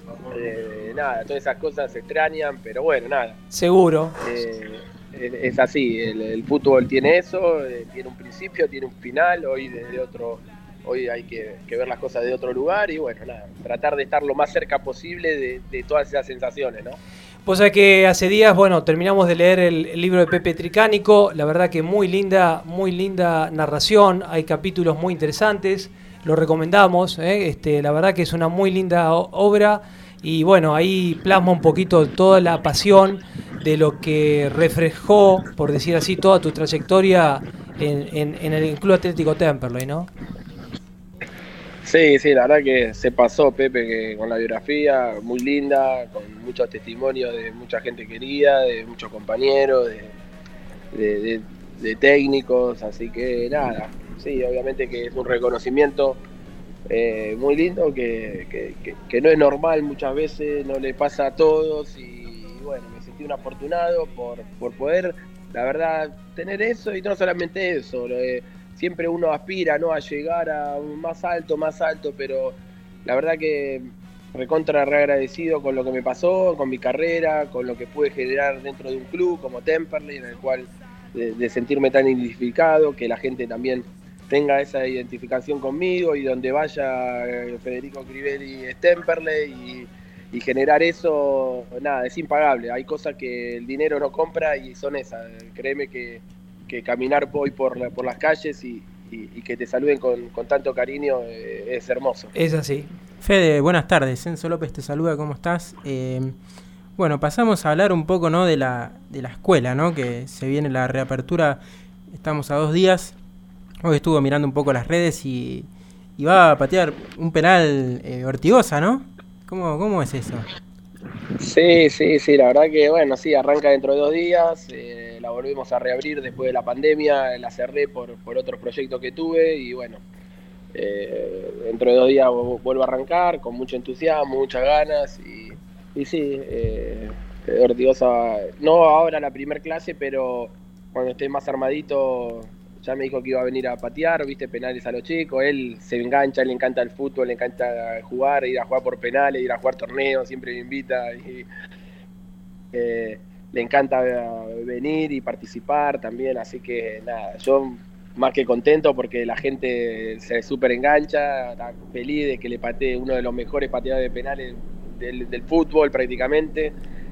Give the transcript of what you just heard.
Eh, nada, todas esas cosas se extrañan, pero bueno, nada. Seguro. Eh, es, así, el, el fútbol tiene eso, eh, tiene un principio, tiene un final, hoy desde otro, hoy hay que, ver las cosas de otro lugar y bueno, nada, tratar de estar lo más cerca posible de, todas esas sensaciones, ¿no? Vos sabés que hace días, bueno, terminamos de leer el, libro de Pepe Tricánico, la verdad que muy linda, muy linda narración, hay capítulos muy interesantes, lo recomendamos, ¿eh? este, la verdad que es una muy linda obra y bueno, ahí plasma un poquito toda la pasión de lo que reflejó, por decir así, toda tu trayectoria en, el Club Atlético Temperley, ¿no? Sí, sí, la verdad que se pasó Pepe que con la biografía, muy linda, con muchos testimonios de mucha gente querida, de muchos compañeros, de- de técnicos, así que nada, sí, obviamente que es un reconocimiento eh, muy lindo que, que- que- no es normal muchas veces, no le pasa a todos y bueno, me sentí un afortunado por, por poder, la verdad, tener eso y no solamente eso, siempre uno aspira ¿no? a llegar a un más alto, más alto, pero la verdad que recontra re agradecido con lo que me pasó, con mi carrera, con lo que pude generar dentro de un club como Temperley, en el cual de sentirme tan identificado, que la gente también tenga esa identificación conmigo y donde vaya eh, Federico Crivelli es Temperley y, y generar eso, nada, es impagable. Hay cosas que el dinero no compra y son esas. Créeme que, que caminar hoy por, la- por las calles y, y- y que te saluden con, con tanto cariño eh, es hermoso. Es así. Fede, buenas tardes. Enzo López te saluda, ¿cómo estás? Eh, bueno, pasamos a hablar un poco ¿no? de, la, de la escuela, ¿no? que se viene la reapertura, estamos a dos días. Hoy estuve mirando un poco las redes y, y va a patear un penal eh, ¿no? ¿Cómo, ¿Cómo es eso? Sí, sí, sí, la verdad que bueno, sí, arranca dentro de dos días, eh, la volvemos a reabrir después de la pandemia, la cerré por, por otros proyectos que tuve y bueno, eh, dentro de dos días vu- vuelvo a arrancar con mucho entusiasmo, muchas ganas y, y sí, eh, Ortigosa, no ahora la primer clase, pero cuando esté más armadito ya me dijo que iba a venir a patear, viste, penales a los chicos, él se engancha, le encanta el fútbol, le encanta jugar, ir a jugar por penales, ir a jugar torneos, siempre me invita y eh, le encanta venir y participar también, así que nada, yo más que contento porque la gente se súper engancha, está feliz de que le patee uno de los mejores pateadores de penales del, del fútbol prácticamente.